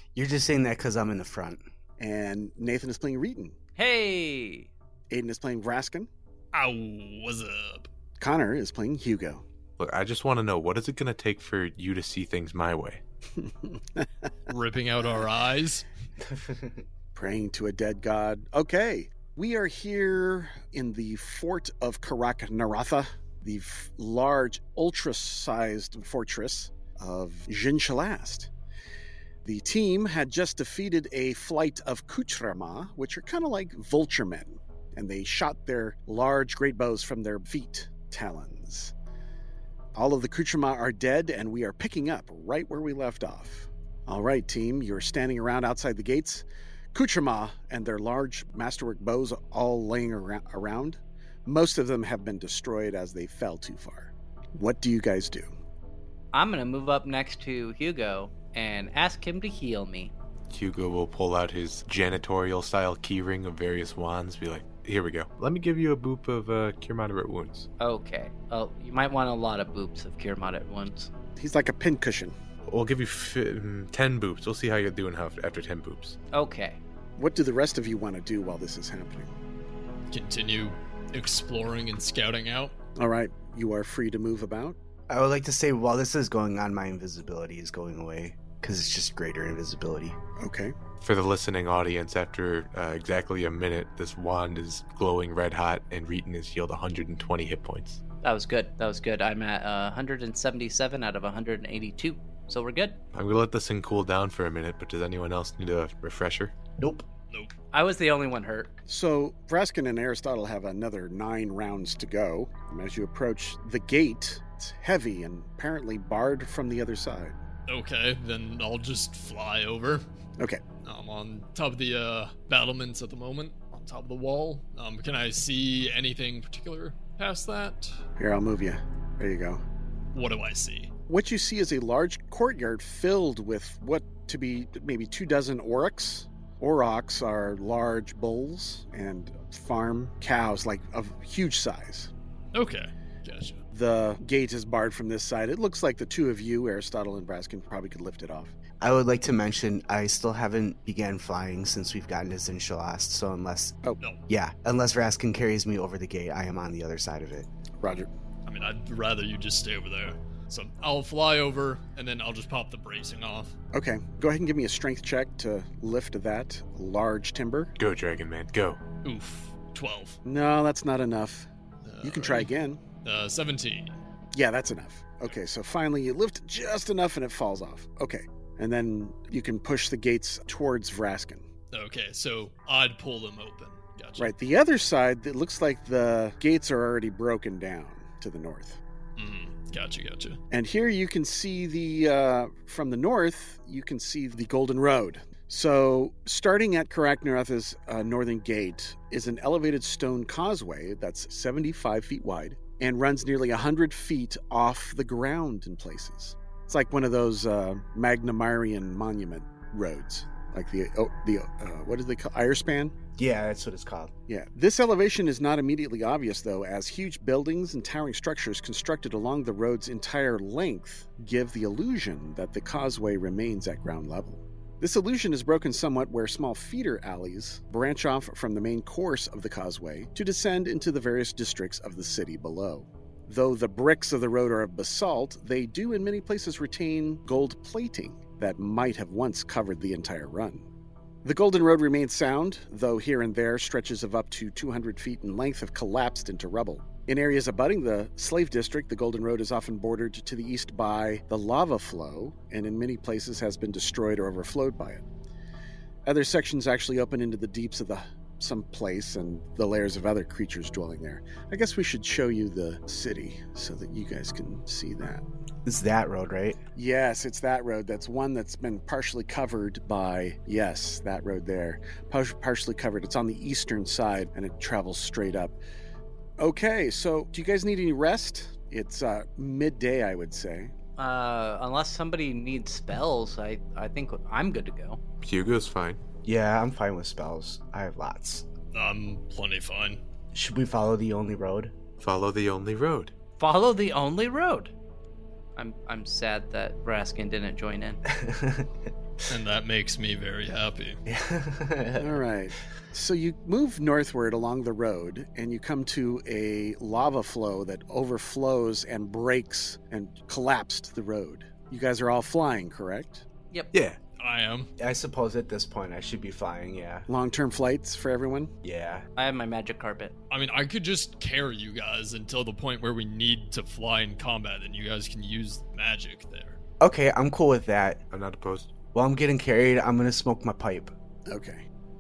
You're just saying that because I'm in the front. and Nathan is playing Reeton, Hey! Aiden is playing Raskin, Ow, what's up? Connor is playing Hugo. Look, I just want to know what is it going to take for you to see things my way? Ripping out our eyes. praying to a dead god. Okay, we are here in the fort of Karak Naratha, the f- large, ultra sized fortress of Jin Shalast. The team had just defeated a flight of Kutrama, which are kind of like vulture men, and they shot their large great bows from their feet, talons. All of the Kutrama are dead, and we are picking up right where we left off. All right, team, you're standing around outside the gates Kuchima and their large masterwork bows all laying ar- around. Most of them have been destroyed as they fell too far. What do you guys do? I'm gonna move up next to Hugo and ask him to heal me. Hugo will pull out his janitorial style keyring of various wands, be like, here we go. Let me give you a boop of uh, cure moderate wounds. Okay. Oh, you might want a lot of boops of cure mod at once. He's like a pincushion. We'll give you f- mm, 10 boops. We'll see how you're doing how- after 10 boops. Okay. What do the rest of you want to do while this is happening? Continue exploring and scouting out. All right, you are free to move about. I would like to say while this is going on, my invisibility is going away because it's just greater invisibility. Okay. For the listening audience, after uh, exactly a minute, this wand is glowing red hot and Reeton is healed 120 hit points. That was good. That was good. I'm at uh, 177 out of 182. So we're good. I'm going to let this thing cool down for a minute, but does anyone else need a refresher? Nope. Nope. I was the only one hurt. So Vraskin and Aristotle have another nine rounds to go. And As you approach the gate, it's heavy and apparently barred from the other side. Okay, then I'll just fly over. Okay. I'm on top of the uh, battlements at the moment, on top of the wall. Um, can I see anything particular past that? Here, I'll move you. There you go. What do I see? What you see is a large courtyard filled with what to be maybe two dozen aurochs. Aurochs are large bulls and farm cows, like of huge size. Okay, gotcha. The gate is barred from this side. It looks like the two of you, Aristotle and Braskin, probably could lift it off. I would like to mention I still haven't began flying since we've gotten to Zinshalast, so unless No, yeah, unless Raskin carries me over the gate, I am on the other side of it. Roger. I mean, I'd rather you just stay over there. So I'll fly over, and then I'll just pop the bracing off. Okay, go ahead and give me a strength check to lift that large timber. Go, Dragon Man, go. Oof, 12. No, that's not enough. You can try Alright. again. Uh, 17. Yeah, that's enough. Okay, so finally you lift just enough and it falls off. Okay. And then you can push the gates towards Vraskin. Okay, so I'd pull them open. Gotcha. Right. The other side, it looks like the gates are already broken down to the north. Mm, gotcha, gotcha. And here you can see the, uh, from the north, you can see the Golden Road. So, starting at Karaknaratha's uh, northern gate is an elevated stone causeway that's 75 feet wide and runs nearly 100 feet off the ground in places. It's like one of those uh, Magnamarian monument roads, like the, oh, the uh, what do they call Irespan? Yeah, that's what it's called. Yeah. This elevation is not immediately obvious, though, as huge buildings and towering structures constructed along the road's entire length give the illusion that the causeway remains at ground level. This illusion is broken somewhat where small feeder alleys branch off from the main course of the causeway to descend into the various districts of the city below. Though the bricks of the road are of basalt, they do in many places retain gold plating that might have once covered the entire run. The Golden Road remains sound, though here and there stretches of up to 200 feet in length have collapsed into rubble. In areas abutting the slave district, the Golden Road is often bordered to the east by the lava flow, and in many places has been destroyed or overflowed by it. Other sections actually open into the deeps of the some place and the layers of other creatures dwelling there. I guess we should show you the city so that you guys can see that. It's that road, right? Yes, it's that road. That's one that's been partially covered by, yes, that road there. Par- Partially covered. It's on the eastern side and it travels straight up. Okay, so do you guys need any rest? It's uh, midday, I would say. Uh, unless somebody needs spells, I I think I'm good to go. Hugo's fine. Yeah, I'm fine with spells. I have lots. I'm plenty fine. Should we follow the only road? Follow the only road. Follow the only road. I'm I'm sad that Raskin didn't join in. And that makes me very happy. All right. So you move northward along the road and you come to a lava flow that overflows and breaks and collapsed the road. You guys are all flying, correct? Yep. yeah. I am. I suppose at this point I should be flying, yeah. Long term flights for everyone? Yeah. I have my magic carpet. I mean, I could just carry you guys until the point where we need to fly in combat, and you guys can use magic there. Okay, I'm cool with that. I'm not opposed. While I'm getting carried, I'm gonna smoke my pipe. Okay.